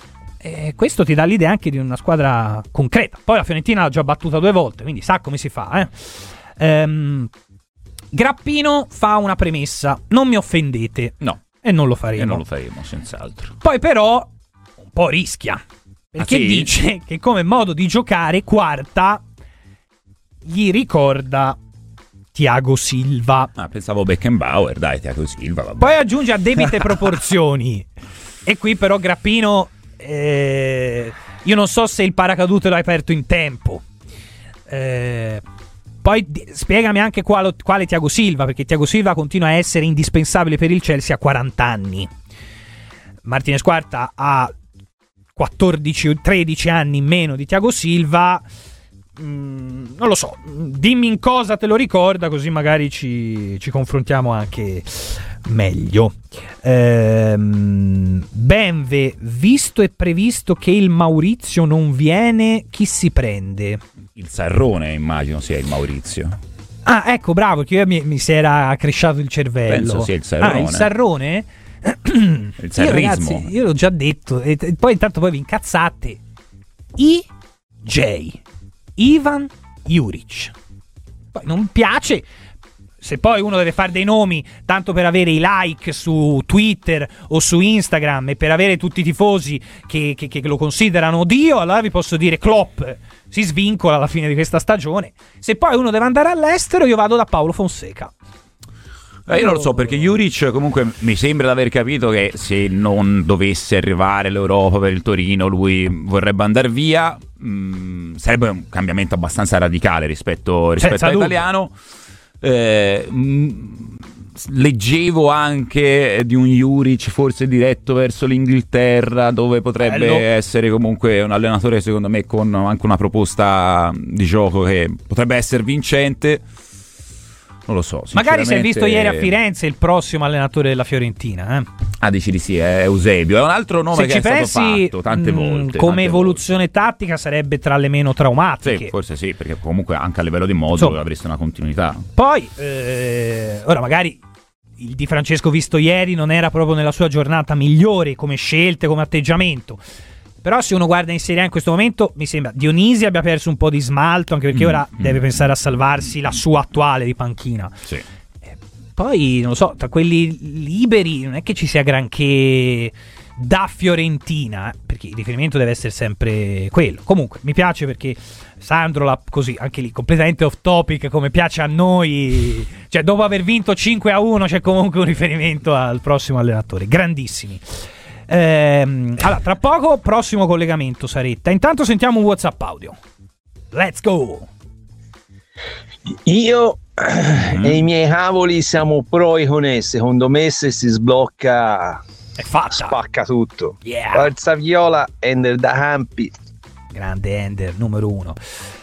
Eh, questo ti dà l'idea anche di una squadra concreta. Poi la Fiorentina l'ha già battuta due volte, quindi sa come si fa. eh. Ehm, Grappino fa una premessa: non mi offendete. No. E non lo faremo. E non lo faremo, senz'altro. Poi però po' rischia. Perché Ah, sì? dice che come modo di giocare quarta gli ricorda Tiago Silva. Ah, pensavo Beckenbauer, dai, Tiago Silva, vabbè. Poi aggiunge a debite proporzioni. E qui però Grappino eh, io non so se il paracadute l'ha aperto in tempo. Eh, poi spiegami anche quale, quale Tiago Silva, perché Tiago Silva continua a essere indispensabile per il Chelsea a 40 anni. Martinez Quarta ha 14 o 13 anni in meno di Tiago Silva. Mm, non lo so, dimmi in cosa te lo ricorda, così magari ci, ci confrontiamo anche meglio. Ehm, Benve, visto e previsto che il Maurizio non viene, chi si prende? Il Sarrone, immagino, sia il Maurizio. Ah, ecco, bravo, che io mi, mi si era cresciato il cervello. Penso sia il Sarrone. Ah, il Sarrone? Il Io, sarrismo. ragazzi, io l'ho già detto, e, poi intanto poi vi incazzate. IJ, Ivan Juric. Poi non piace. Se poi uno deve fare dei nomi tanto per avere i like su Twitter o su Instagram e per avere tutti i tifosi che, che- che lo considerano Dio, allora vi posso dire Klopp si svincola alla fine di questa stagione. Se poi uno deve andare all'estero, io vado da Paolo Fonseca. Eh, io non lo so perché Juric comunque mi sembra di aver capito che se non dovesse arrivare l'Europa per il Torino lui vorrebbe andare via. mm, sarebbe un cambiamento abbastanza radicale rispetto, rispetto all'italiano. Eh, mm, leggevo anche di un Juric forse diretto verso l'Inghilterra dove potrebbe Bello. essere comunque un allenatore secondo me con anche una proposta di gioco che potrebbe essere vincente. Non lo so. Magari si è visto ieri a Firenze il prossimo allenatore della Fiorentina. Eh? Ah, dici di sì, è Eusebio. È un altro nome Se che ci è stato pensi, fatto tante mh, volte. come tante evoluzione tattica sarebbe tra le meno volte. traumatiche. Sì, forse sì, perché comunque anche a livello di modulo Insomma. avresti una continuità. Poi, eh, ora magari il Di Francesco visto ieri non era proprio nella sua giornata migliore come scelte, come atteggiamento. Però se uno guarda in Serie A in questo momento, mi sembra Dionisi abbia perso un po' di smalto, anche perché Mm, ora mm. deve pensare a salvarsi la sua attuale di panchina. Sì. Poi, non lo so, tra quelli liberi non è che ci sia granché da Fiorentina, eh, perché il riferimento deve essere sempre quello. Comunque, mi piace perché Sandro, l'ha così, anche lì, completamente off topic, come piace a noi. Cioè, dopo aver vinto 5 a 1 c'è comunque un riferimento al prossimo allenatore. Grandissimi. Ehm, allora, tra poco, prossimo collegamento, Saretta. Intanto sentiamo un WhatsApp audio. Let's go! Io e i miei cavoli siamo pro Iconè. Secondo me, se si sblocca, spacca tutto. Yeah. Forza Viola, Ender da Campi. Grande Ender, numero uno.